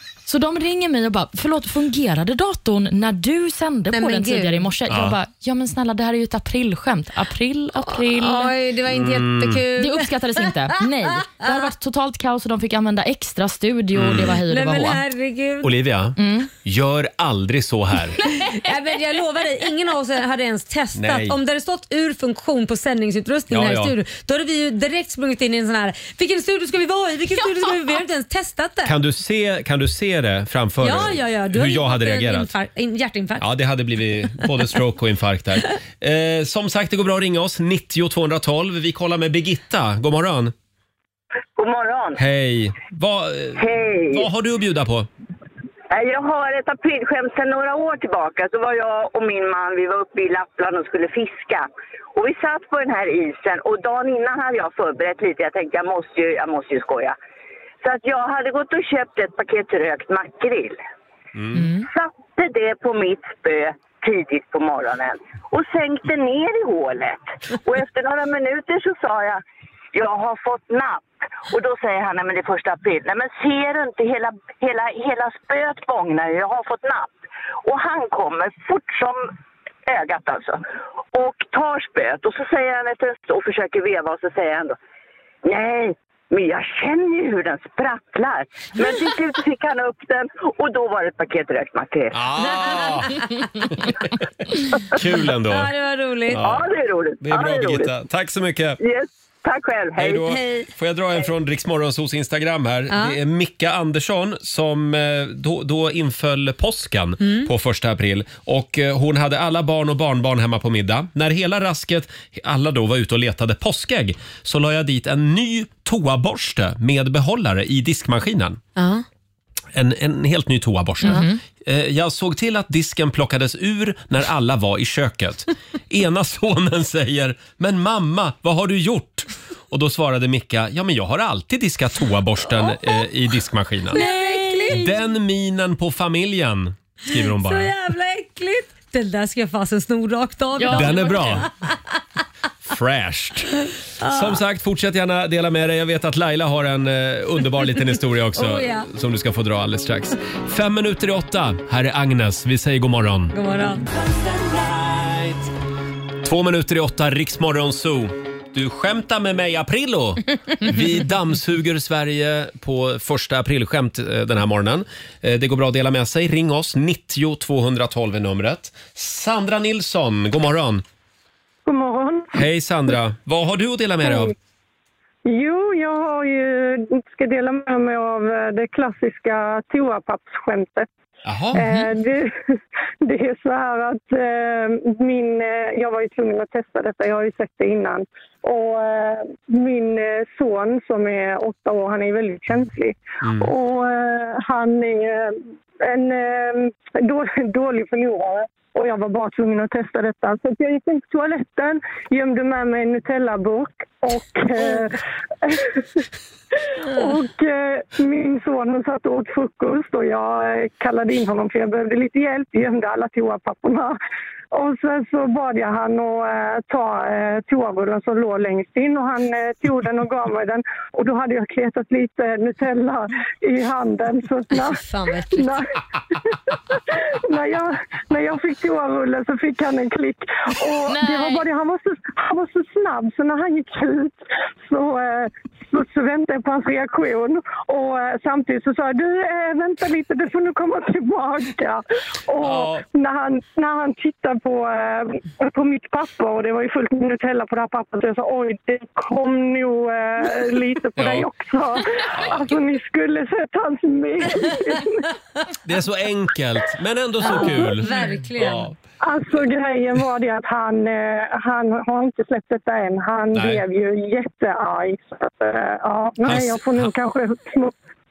Så de ringer mig och bara, förlåt fungerade datorn när du sände Nej, på men den gud. tidigare i morse? Ja. Jag bara, ja men snälla det här är ju ett aprilskämt. April, april. Oj, det var inte Mm. jättekul. Det uppskattades inte. Nej. Det hade varit totalt kaos och de fick använda extra studio och det var hej och det Nej var men hå. herregud. Olivia, Mm. gör aldrig så här. Nej, men jag lovar dig, ingen av oss hade ens testat. Nej. Om det hade stått ur funktion på sändningsutrustningen Ja, här ja. i studion, då hade vi ju direkt sprungit in i en sån här, vilken studio ska vi vara i? Vilken studio ska vi vara i? Vi har inte ens testat det. Kan du se, kan du se det framför ja, dig? ja, ja. Du hur har jag ju hade fått en reagerat? infar- en hjärtinfarkt. Ja, det hade blivit både stroke och infarkt där. Eh, som sagt, det går bra att ringa oss. 90 212. Vi kollar med Birgitta. God morgon. God morgon. Hej. Vad, eh, Hej. vad har du att bjuda på? Eh, Jag har ett aprilskämt sedan några år tillbaka. Så var jag och min man, vi var uppe i Lappland och skulle fiska. Och vi satt på den här isen och dagen innan hade jag förberett lite. Jag tänkte jag måste ju, jag måste ju skoja. Så att jag hade gått och köpt ett paket rökt makrill. Mm. Satte det på mitt spö tidigt på morgonen och sänkte ner i hålet. Och efter några minuter så sa jag, jag har fått napp. Och då säger han, nej men det är första april. Nej men ser du inte, hela, hela, hela spöet bågnar ju. jag har fått napp. Och han kommer fort som ögat alltså. Och tar spöet och så säger han efter en stund och försöker veva och så säger han då, Nej, men jag känner ju hur den sprattlar. Men till slut fick han upp den och då var det ett paket rökt makrill. Ah, Kul ändå. Ja, det var roligt. Ja, det är roligt. Det är bra ja, Birgitta. Tack så mycket. Yes. Tack själv. Hej Hej. då. Får jag dra en från Riksmorgonsos Instagram här. Ja. Det är Micka Andersson som eh, då, då inföll påsken Mm. på första april. Och eh, hon hade alla barn och barnbarn hemma på middag. När hela rasket, alla då var ute och letade påskägg, så la jag dit en ny toaborste med behållare i diskmaskinen. Ja. En, en helt ny toaborste. Mhm. Eh, Jag såg till att disken plockades ur när alla var i köket. Ena sonen säger “Men mamma, vad har du gjort?” Och då svarade Micka “Ja, men jag har alltid diskat toaborsten eh, i diskmaskinen”. Nej! Den minen på familjen, skriver hon Så bara. jävla äckligt. Den där ska jag fasen sno rakt av. Den är bra. Fräscht. Som sagt, fortsätt gärna dela med dig. Jag vet att Laila har en eh, underbar liten historia också Oh, ja. som du ska få dra alldeles strax. Fem minuter i åtta. Här är Agnes. Vi säger god morgon. God morgon. Två minuter i åtta, Riksmorgon Zoo. Du skämtar med mig Aprillo. Vi dammsuger Sverige på första aprilskämt eh, den här morgonen. Eh, Det går bra att dela med sig. Ring oss, 90 212 är numret. Sandra Nilsson, god morgon. God morgon. Hej Sandra, vad har du att dela med dig av? Jo, jag har ju, ska dela med mig av eh, det klassiska toapappsskämtet. Eh, Det, det är så här att eh, min, eh, jag var ju tvungen att testa detta, jag har ju sett det innan. Och eh, min eh, son som är åtta år, han är väldigt känslig. Mm. Och eh, han är eh, en eh, då, dålig förlorare. Och jag var bara tvungen att testa detta. Så att jag gick in på toaletten, gömde med mig en Nutella-burk och eh, och eh, min son han satt och åt frukost och jag eh, kallade in honom för jag behövde lite hjälp. Jag gömde alla toapapperna. Och sen så bad jag han att eh, ta eh, toarullen som låg längst in och han eh, tog den och gav mig den. Och då hade jag kletat lite Nutella i handen. Så att Fan, vad när, när, när, jag, när jag fick toarullen så fick han en klick. Och det var bara det, han, var så, han var så snabb så när han gick ut så, eh, så, så väntade jag på hans reaktion. Och eh, samtidigt så sa jag du eh, vänta lite, du får nu komma tillbaka. Och när, han, när han tittade på, eh, på mitt papper och det var ju fullt med Nutella på det här pappret så jag sa oj det kom nog eh, lite på Ja. dig också. Alltså ni skulle sett hans min. Det är så enkelt, men ändå så Ja, kul. verkligen. Ja. Alltså grejen var det att han, eh, han har inte släppt detta än. Han Nej. blev ju jättearg. Så, att, eh, ja, nej, Hans- jag får nog kanske... små-